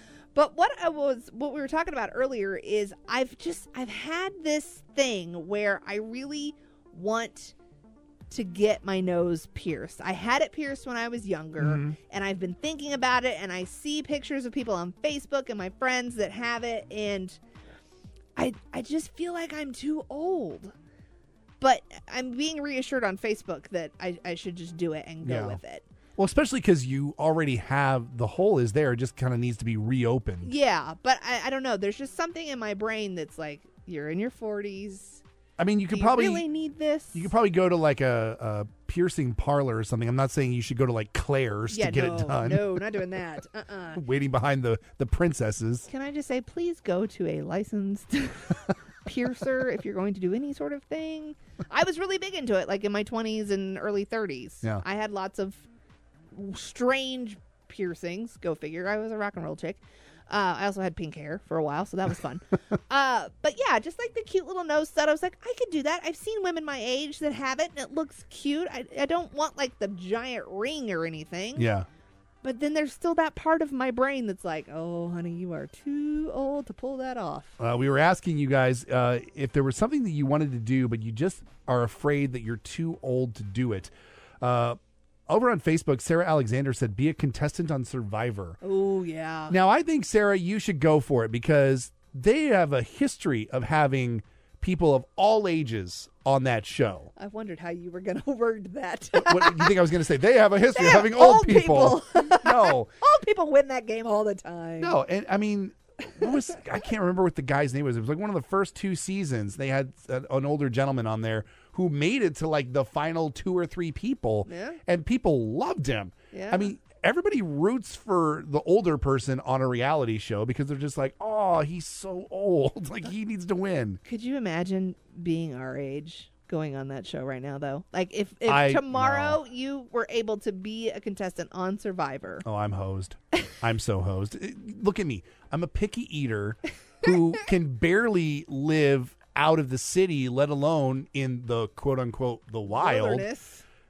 but what I was what we were talking about earlier is I've just I've had this thing where I really want to get my nose pierced. I had it pierced when I was younger Mm-hmm. and I've been thinking about it and I see pictures of people on Facebook and my friends that have it and I I just feel like I'm too old. But I'm being reassured on Facebook that I, I should just do it and go Yeah. with it. Well, especially because you already have the hole is there. It just kind of needs to be reopened. Yeah, but I, I don't know. There's just something in my brain that's like, you're in your 40s. I mean, you Do could you probably really need this? you could probably go to like a, a piercing parlor or something. I'm not saying you should go to like Claire's yeah, to get no, it done. no, not doing that. Uh-uh. Waiting behind the the princesses. Can I just say, please go to a licensed piercer if you're going to do any sort of thing? I was really big into it, like in my 20s and early 30s. Yeah. I had lots of strange piercings. Go figure. I was a rock and roll chick. Uh, I also had pink hair for a while, so that was fun. uh, but yeah, just like the cute little nose stud, I was like, I could do that. I've seen women my age that have it, and it looks cute. I, I don't want like the giant ring or anything. Yeah. But then there's still that part of my brain that's like, oh, honey, you are too old to pull that off. Uh, we were asking you guys uh, if there was something that you wanted to do, but you just are afraid that you're too old to do it. Uh, over on Facebook, Sarah Alexander said, "Be a contestant on Survivor." Oh, yeah. Now, I think Sarah, you should go for it because they have a history of having people of all ages on that show. I wondered how you were going to word that. What you think I was going to say? They have a history of have having old, old people. no, old people win that game all the time. no, and I mean, what was I can't remember what the guy's name was. It was like one of the first two seasons. They had an, an older gentleman on there who made it to like the final two or three people, Yeah. and people loved him. Yeah. I mean. Everybody roots for the older person on a reality show because they're just like, oh, he's so old. Like, he needs to win. Could you imagine being our age going on that show right now, though? Like, if, if I- tomorrow you were able to be a contestant on Survivor, Oh, I'm hosed. I'm so hosed. Eh, Look at me. I'm a picky eater who can barely live out of the city, let alone in the quote unquote the wild. wilderness,